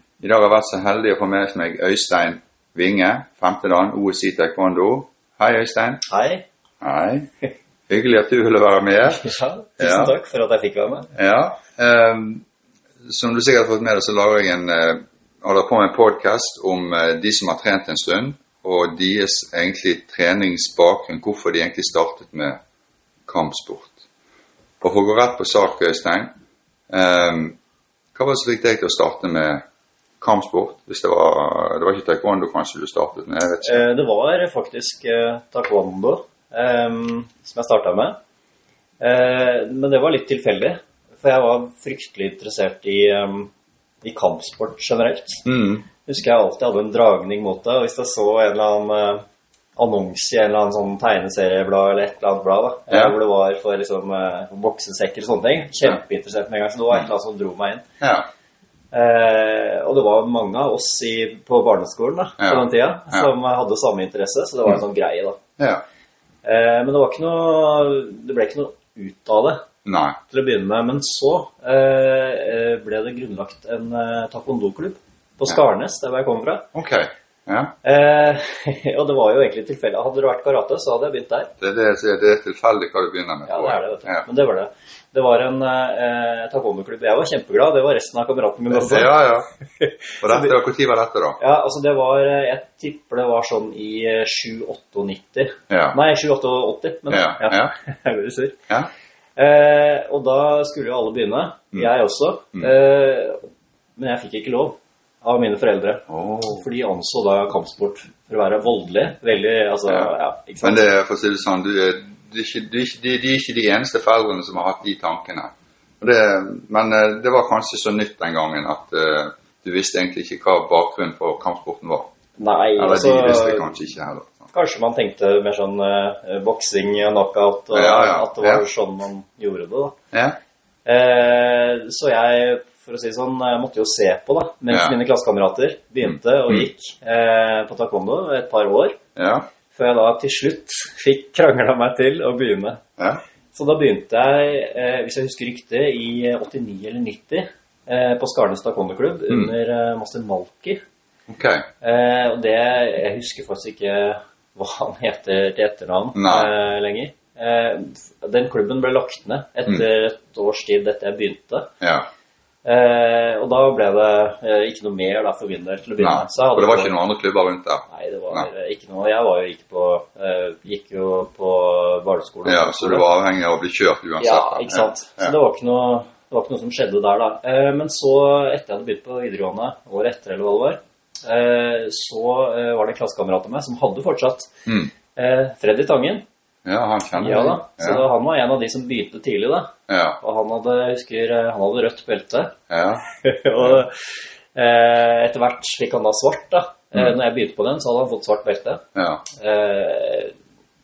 I dag har jeg vært så heldig å få med meg Øystein Vinge, femtedan OSI Taekwondo. Hei, Øystein. Hei. Hei. Hyggelig at du ville være med. Ja, tusen Ja. takk for at jeg fikk være med. Ja. Um, som du sikkert har fått med deg, så lager jeg en, uh, holder på med en podkast om uh, de som har trent en stund, og deres egentlig treningsbakgrunn, hvorfor de egentlig startet med kampsport. Og for å gå rett på sak, Øystein, um, hva var det som fikk deg til å starte med kampsport? Hvis det var, det var ikke taekwondo kanskje du startet med? jeg vet ikke. Eh, Det var faktisk eh, taekwondo um, som jeg starta med. Uh, Men det var litt tilfeldig, for jeg var fryktelig interessert i, um, i kampsport generelt. Mm. Husker jeg alltid hadde en dragning mot det, og hvis jeg så en eller annen eh, annonse i en eller annen sånn tegneserieblad eller et eller annet blad, da, eh, Ja. hvor det var for liksom eh, boksesekker og sånne ting, kjempeinteressert med en gang, så det var et eller annet som dro meg inn. Ja. Eh, og det var mange av oss i, på barneskolen da, Ja. på den tida som hadde samme interesse, så det var en sånn greie. da. ja. Eh, men det var ikke noe, det ble ikke noe ut av det Nei. til å begynne med. Men så eh, eh, ble det grunnlagt en eh, taekwondo-klubb på Skarnes, der hvor jeg kommer fra. Ok. Ja. Eh, og det var jo egentlig tilfeldig. Hadde det vært karate, så hadde jeg begynt der. Det, det, det er tilfeldig hva du begynner med. Ja, det er det, vet du. Ja. Men det var det. Det var en eh, taekwondo-klubb. Jeg var kjempeglad. Det var resten av kameratene mine også. Ja, ja. Og dette, Når var dette, da? Ja, altså det var eh, Jeg tipper det var sånn i eh, 7-98. Ja. Nei, 7-88. Men Ja, ja. jeg blir sur. ja. Eh, og da skulle jo alle begynne. Mm. Jeg også. Mm. Eh, men jeg fikk ikke lov av mine foreldre. Oh. For de anså da kampsport for å være voldelig. Veldig Altså, Ja. ja, ikke Men det er for å si det sånn, du, er- du er ikke, du er ikke, de, de er ikke de eneste foreldrene som har hatt de tankene. Det, men eh, det var kanskje så nytt den gangen at uh, du visste egentlig ikke hva bakgrunnen for kampsporten var. Nei, Eller altså de visste kanskje ikke heller. Kanskje man tenkte mer sånn uh, boksing, knockout, og Ja, ja, at det var sånn man gjorde det. da. Ja, Eh, så jeg, for å si sånn, jeg måtte jo se på da, mens Ja. mine klassekamerater begynte og Mm. gikk eh, på taekwondo et par år, ja, før jeg da til slutt fikk krangla meg til å begynne. ja. Så da begynte jeg, eh, hvis jeg husker riktig, i 89 eller 90 eh, på Skarnes taekwondo-klubb Mm. under eh, master Malki. Ok. Eh, og det, jeg husker faktisk ikke hva han heter til etternavn eh, lenger. Eh, den klubben ble lagt ned etter et års tid etter jeg begynte. Ja. Eh, og da ble det eh, ikke noe mer da, for min del til å begynne med. Så det var ikke noen andre klubber rundt der? Nei, det var Nei. eh, ikke noe. Jeg var jo gikk på, eh, gikk jo på barneskolen. Ja, Så du var avhengig av å bli kjørt uansett? Ja, ikke sant. Ja. Så det var ikke noe, det var ikke noe som skjedde der, da. Eh, men så, etter jeg hadde begynt på videregående, året etter eller hva det var, eh, så var det en klassekamerat av meg som hadde fortsatt Mm. eh, Freddy Tangen. Ja, han kjenner Ja da. Så Ja. han var en av de som begynte tidlig, da. Ja. Og han hadde, husker, eh, han hadde rødt belte. Ja. og eh, etter hvert fikk han da svart, da. Eh, Mm. når jeg begynte på den, så hadde han fått svart belte. Ja. Eh,